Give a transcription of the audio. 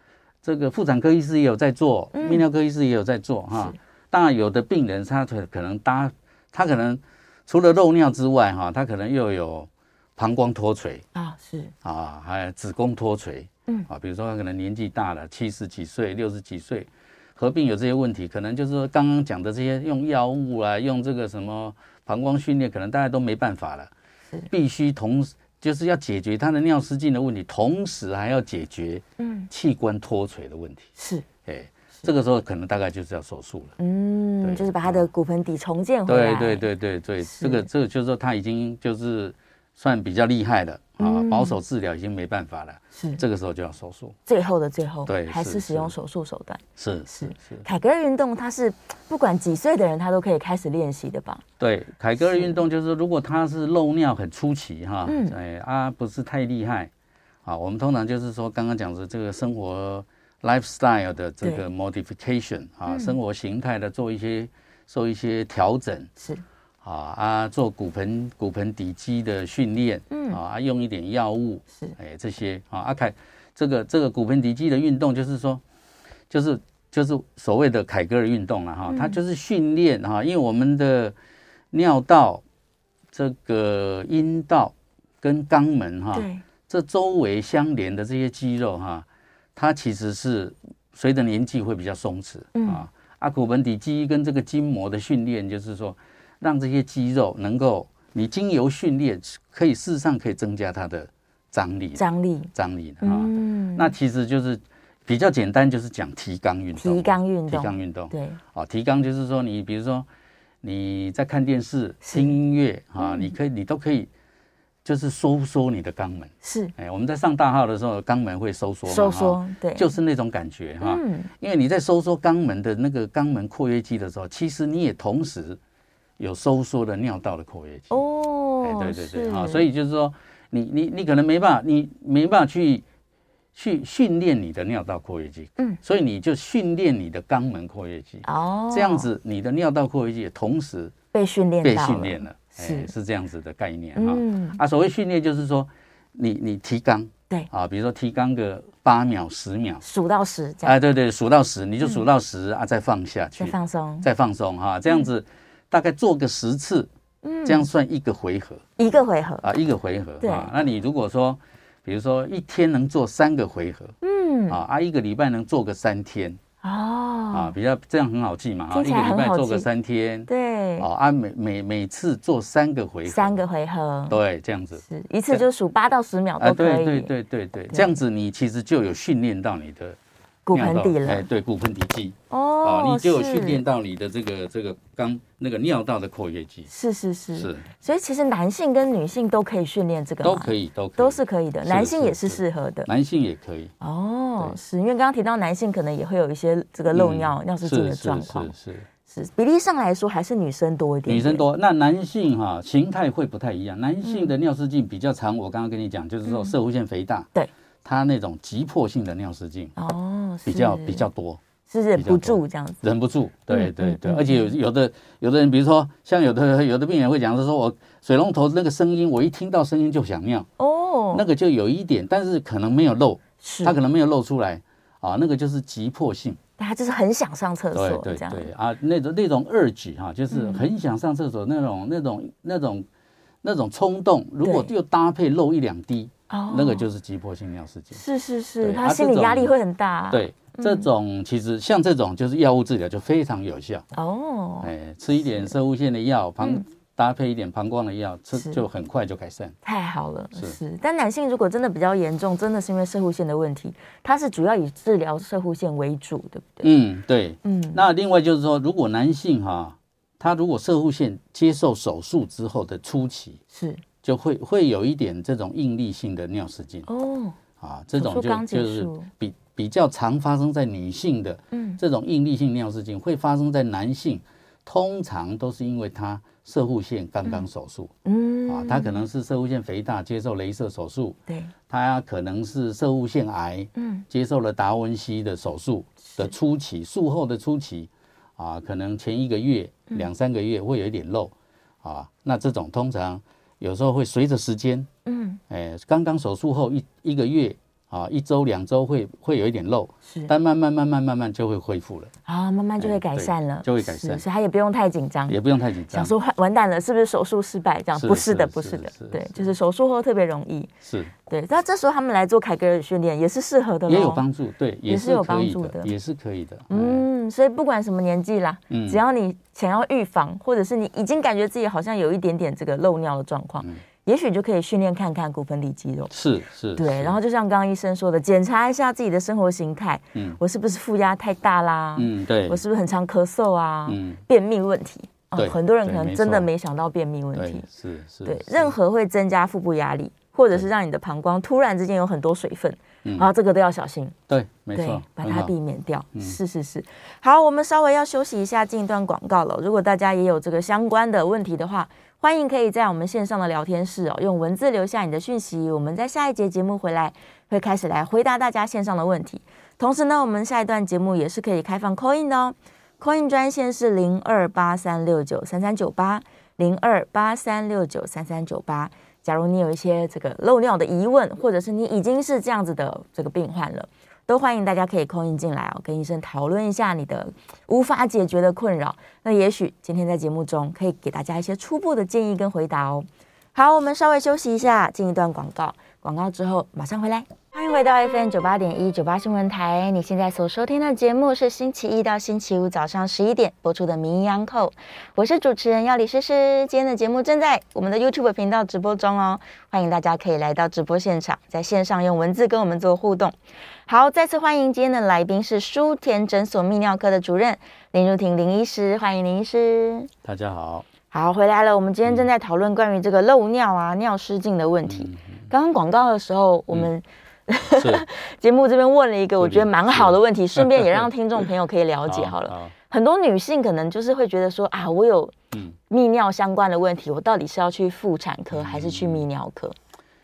这个妇产科医师也有在做，嗯泌尿科医师也有在做哈是。当然，有的病人他可可能搭，他可能除了漏尿之外哈，他可能又有膀胱脱垂啊，是，啊，还有子宫脱垂。嗯，啊，比如说他可能年纪大了，七十几岁、六十几岁，合并有这些问题，可能就是说刚刚讲的这些用药物啊，用这个什么膀胱训练，可能大家都没办法了是，必须同时就是要解决他的尿失禁的问题，同时还要解决嗯，器官脱垂的问题。是，哎，这个时候可能大概就是要手术了。嗯，对就是把它的骨盆底重建回对来，对，对对对，这是个这个就是说他已经就是算比较厉害了啊，嗯保守治疗已经没办法了，是这个时候就要手术。最后的最后，对还是是使用是手术手段。是是是是。凯格尔运动，它是不管几岁的人，他都可以开始练习的吧？对，凯格尔运动就是，如果他是漏尿很出奇哈，嗯哎啊不是太厉害，啊，我们通常就是说刚刚讲的这个生活 lifestyle 的这对个 modification 啊，生活形态的做一些做一些调整是，啊啊，做骨盆骨盆底肌的训练，嗯啊啊用一点药物，是哎这些啊，阿、凯这个这个骨盆底肌的运动就是说，就是就是所谓的凯格尔运动了、哈，嗯它就是训练哈，因为我们的尿道、这个阴道跟肛门哈，对，这周围相连的这些肌肉哈，它其实是随着年纪会比较松弛、嗯啊。阿骨盆底肌跟这个筋膜的训练，就是说让这些肌肉能够，你经由训练可以事实上可以增加它的张力的，张力，张力的啊。嗯，那其实就是比较简单，就是讲提肛运提动。肛运提肛动，运动对，啊，提肛就是说你比如说你在看电视、是嗯听音乐啊，你可以你都可以就是收缩你的肛门。是哎，我们在上大号的时候，肛门会收缩嘛，收哈，缩，对，就是那种感觉哈。嗯，因为你在收缩肛门的那个肛门括约肌的时候，其实你也同时有收缩的尿道的括约肌。哎，哦，对对对，是啊，所以就是说，你你你可能没办法，你没办法去去训练你的尿道括约肌，嗯，所以你就训练你的肛门括约肌，哦，这样子你的尿道括约肌也同时被训练被到训练了，哎，是是这样子的概念哈。嗯，啊，所谓训练就是说，你你提肛，对啊，比如说提肛个八秒、十秒，数到十这样，嗯哎，对对，数到十你就数到十啊，再放下去再，放松，再放松哈，这样子大概做个十次，嗯这样算一个回合。一个回合，啊，一个回合对啊。那你如果说，比如说一天能做三个回合嗯，啊，啊，一个礼拜能做个三天啊，哦，比较这样很好记嘛啊，听一起个来礼很拜好做个记三天，对，啊啊，每每每次做三个回合，三个回合，对，这样子是一次就数八到十秒啊，都可对对以，对对对，这样子你其实就有训练到你的骨尿盆道底哎，了，对，骨盆底肌啊，哦，你就有是训练，到你的这个这个肛那个尿道的括约肌，是是是是所以其实男性跟女性都可以训练这个吗，都可以都可以都是可以的，是男性也是是适合的。男性也可以哦，对是因为刚刚提到男性可能也会有一些这个漏嗯尿、尿失禁的是是状况，是是。是比例上来说还是女生多一点女生点多，那男性嗯哈、形态会不太一样。男性的尿失禁比较常，我刚刚跟你讲，就是说射弧腺肥大，嗯对，他那种急迫性的尿失禁哦，比较是比较多，是忍比较不多住这样子，忍不住。对嗯对嗯对，嗯而且有有的有的人，比如说像有的有的病人会讲，是说我水龙头那个声音，我一听到声音就想尿，哦，那个就有一点，但是可能没有漏，是它可能没有漏出来啊，那个就是急迫性。但他就是很想上厕所，对这对样嗯对啊，那种那种 urge 哈、就是很想上厕所那种、那种那种那种冲动，如果对又搭配漏一两滴，哦那个就是急迫性尿失禁。是是是，对他啊心这理压种力会很大，，对，这嗯种其实像这种就是药物治疗就非常有效，哦，嗯哎，吃一点射物线的药，膀、搭配一点膀胱的药，吃是就很快就改善。太好了，是是。但男性如果真的比较严重，真的是因为射护腺的问题，他是主要以治疗射护腺为主，对不对？嗯，对。嗯，那另外就是说，如果男性哈、他如果射护腺接受手术之后的初期，是就会会有一点这种应力性的尿失禁。哦，啊，这手术种就刚结就是束比比较常发生在女性的，嗯这种应力性尿失禁会发生在男性，通常都是因为他射护腺刚刚手术、嗯，啊，他可能是射护腺肥大接受镭射手术，对，他可能是射护腺癌嗯，接受了达文西的手术的初期，术后的初期啊，可能前一个月、嗯两三个月会有一点漏啊，那这种通常有时候会随着时间嗯，哎，刚刚手术后一一个月啊，一周两周会会有一点漏，是但慢慢慢慢慢慢就会恢复了，啊，慢慢就会哎改对善了，就会是改善所以他也不用太紧张，也不用太紧张想。说完完蛋了，是不是手术失败？这样是不是的，是不是是的是，对是，就是手术后特别容易。是对，那这时候他们来做凯格尔训练也是适合的咯也有帮助，对，也是是有可以帮助的的，也是可以的。嗯，嗯，所以不管什么年纪啦，嗯只要你想要预防，或者是你已经感觉自己好像有一点点这个漏尿的状况，嗯也许就可以训练看看骨盆底肌肉。是是，对，是然后就像刚刚医生说的，检查一下自己的生活形态，嗯我是不是负压太大啦？嗯，对我，是不是很常咳嗽啊？嗯，便秘问题，啊对很多人可对能没真的错没想到便秘问对题，。是是，对，是任何会增加腹部压力，或者是对让你的膀胱突然之间有很多水分，嗯然后这个都要小心，对，没对错，，把很它好嗯避免掉。是是是，好，我们稍微要休息一下，进一段广告了。如果大家也有这个相关的问题的话，欢迎可以在我们线上的聊天室哦，用文字留下你的讯息，我们在下一节节目回来会开始来回答大家线上的问题。同时呢，我们下一段节目也是可以开放 call in 的哦，call in 专线是零二八三六九三三九八零二八三六九三三九八。假如你有一些这个漏尿的疑问，或者是你已经是这样子的这个病患了，都欢迎大家可以空印进来哦，跟医生讨论一下你的无法解决的困扰。那也许今天在节目中可以给大家一些初步的建议跟回答哦。好，我们稍微休息一下，进一段广告。广告之后马上回来。欢迎回到 FM 九八点一九八新闻台，你现在所收听的节目是星期一到星期五早上十一点播出的《名医央叩》，我是主持人要李诗诗。今天的节目正在我们的 YouTube 频道直播中哦，欢迎大家可以来到直播现场，在线上用文字跟我们做互动。好，再次欢迎今天的来宾是舒田诊所泌尿科的主任林如婷林医师，欢迎林医师。大家 好，好，回来了。我们今天正在讨论关于这个漏尿啊、尿失禁的问题。刚刚广告的时候，我们是节目这边问了一个我觉得是蛮好的问题，顺便也让听众朋友可以了了解好了。， 好很多女性可能就是会觉得说啊，我有嗯泌尿相关的问题，我到底是要去妇产科还是去泌尿科？